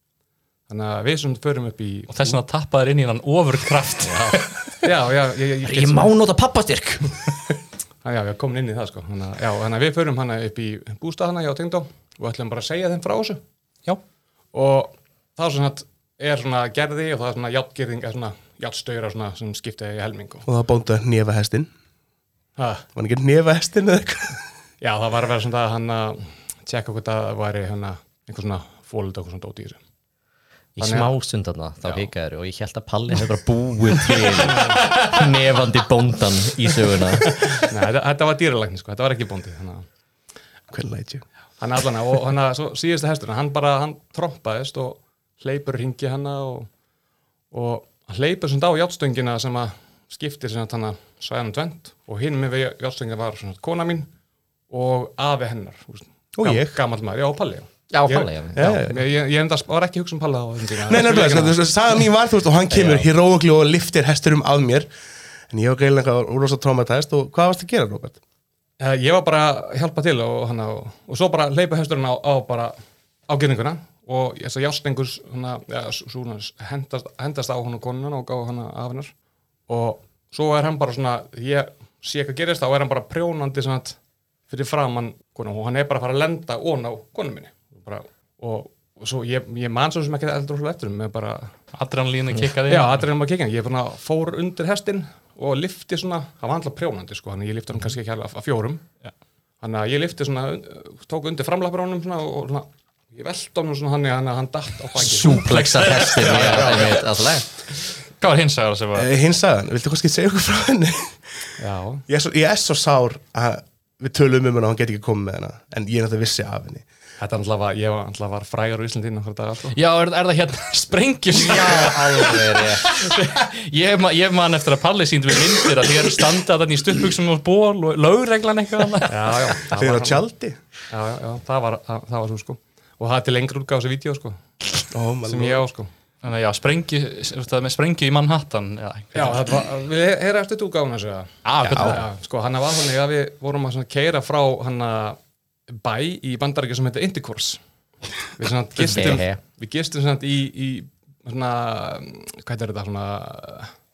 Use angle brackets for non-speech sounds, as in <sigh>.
Þannig að við sem förum upp í... Og þess vegna tappaður inn í hann ofurkraft <laughs> Já, já, ég, ég, ég, ég má nota pappastyrk já, já, komin inn í það, sko. Þannig að, já, þannig að við förum hann að upp í bústað hann að ég á tengdó og ætlum bara að segja þeim frá þessu. Já og þá sem sagt er svona gerði og það er svona játgerðing er svona játstöyra svona sem skipta í helmingu Og það bóndi að nefa hestin ha, Var hann ekki að nefa hestin eða eitthvað? já það var að vera svona að hann að tjekka hvort að það væri hann að einhver svona fólut og svona dóti í þessu í Þannig að- smásund þarna, þá Já. hikaður og ég held að Palli hefur bara búið <laughs> til nefandi bóndan í söguna Nei, þetta, þetta var dýralækni sko, þetta var ekki bóndi þannig að Hvernig læt ég? hann allan að- og hann að svo síðasta hesturinn, hann bara hann trompaðist og hleypur ringi hanna og, og hann hleypur svona á játstöngina sem að skiptir sem að hann að sæðan tvent og hinn með við játstöngina var svona kona mín og afi hennar úst, Og ég. gamall maður, já Palli já, Já, Palli, já. já, já, ég, ég, ég enda, var ekki að hugsa um Palli á þessum tíma Nei, nefnilega, sko, þú veist, saga mín var, þú veist, og hann kemur heroikli og liftir hesturum að mér en ég var greiðlega rosa traumatæst og hvað varst að gera, Robert? Eh, ég var bara að hjálpa til og, hana, og, og svo bara hleypa hesturinn á, á bara ágjörninguna og þess að jástengur hana, ja, svona, hendast, hendast á hann og konuna og gá hann af hennar og svo er hann bara svona ég sé hvað gerist þá er hann bara prjónandi svona, fyrir framann konum og hann er bara að fara að lenda ón á konum minni bara, og, og svo ég, ég man svo sem ekki eldur og eftir með bara Adrenalínu kikkaði Já, adrenalin var kikkin. Ég svona, fór undir hestin og lifti svona, það var alltaf prjónandi sko, þannig að ég lifti hann kannski ekki alveg að fjórum. Þannig að ég lifti svona, uh, tók undir framlappur á honum svona og svona, ég veldi honum svona þannig að hann datt á baki. súplexa hestin já, einmitt, alltaf leið. Hvað var hins aðra sem var? Eh, Hins sagan, viltu kannski segja okkur frá henni? Já. Ég er svo, ég er svo sár að við tölum um henni og hann geti ekki komið með henni en ég er náttúrulega vissi af henni Þetta alltaf var, ég var alltaf var frægar á Íslandi nokkra dagar sko. Já, er, er það hérna <laughs> sprengjus? já, alveg rétt Ég, ma- ég man eftir að Palli síndi við myndir að þér standa þannig í stuttbuxum og ból og lögreglan eitthvað annað. Já, já. Þeir það var eru á hann- tjaldi Já, já, já, það var, það, það var svo sko. Og það er til lengur útgáð þessu vídeo sko, Ó, maður. sem ég á sko. Þannig að já, sprengi, þetta með sprengi í Manhattan já, Já, þetta var, við heyra eftir þú gána þessu að já, já. Já, sko, hann var þannig að við vorum að keira frá hann bæ í bandaríkja sem heitir Intercourse við <laughs> svona gistum Behe. við gistum svona í, í svona, hvað er þetta svona